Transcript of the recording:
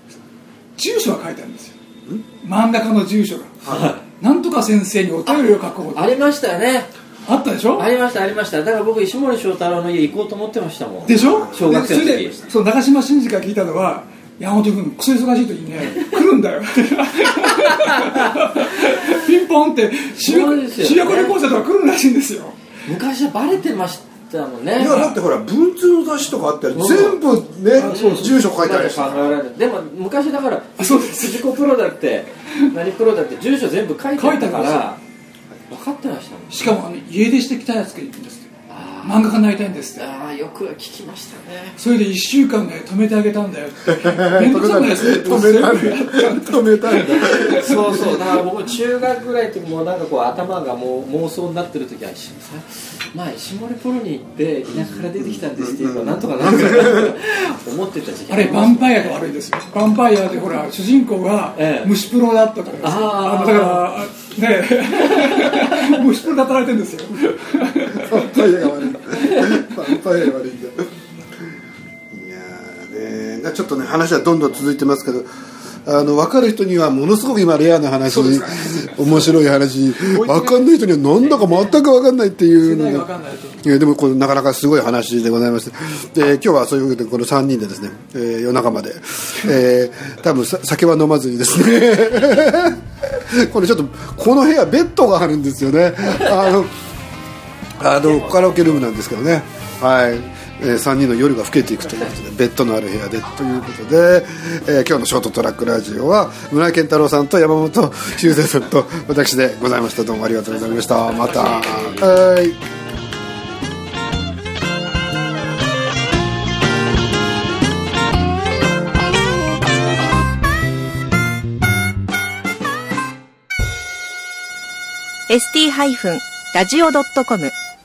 住所が書いてあるんですよ真ん中の住所が、なんとか先生にお便りを書こうとありましたよねあったでしょありましたありましただから僕石森章太郎の家行こうと思ってましたもんでしょ小学生の時でそれでそう長嶋真司から聞いたのは山本君クソ忙しい時にね来るん だよピンポンって修そう学ですよね修学旅行生とか来るらしいんですよ昔はバレてましたもんねいやだってほら文通の雑誌とかあったらそう全部ね住所書いてあるしなんか考えられるでも昔だからあそうです藤子プロだって何プロだって住所全部書いてあったか書いてらあ分かってましたもんしかもあの家出してきたやつがいるんですってあ漫画家になりたいんですってあーよく聞きましたねそれで1週間ね止めてあげたんだよ 面止倒くさくないですかめたんだ止めたんだそうそうだから僕中学ぐらいの時もなんかこう頭がもう妄想になってる時は石森さんまあ石森プロに行って田舎から出てきたんですっていうのはなんとかなんとかなんとか思ってた時期あれヴァンパイアが悪いですよヴァンパイアでほら主人公がええ虫プロだったからですよあのだーからねえ 虫プロで働いてるんですよパンパイアが悪いパンパイアが悪いんだいやーねーちょっとね話はどんどん続いてますけどあの分かる人にはものすごく今レアな話に面白い話分かんない人にはなんだか全く分かんないっていう世代のが分がかんないといやでもこれなかなかすごい話でございまして、で今日はそういうわけでこの3人でですね、えー夜中まで、えー多分さ酒は飲まずにですね これちょっとこの部屋ベッドがあるんですよねあのあのカラオケルームなんですけどねはい、え3人の夜が更けていくということでベッドのある部屋でということで、えー今日のショートトラックラジオは村井健太郎さんと山本修正さんと私でございましたどうもありがとうございましたまたはい ST-radio.com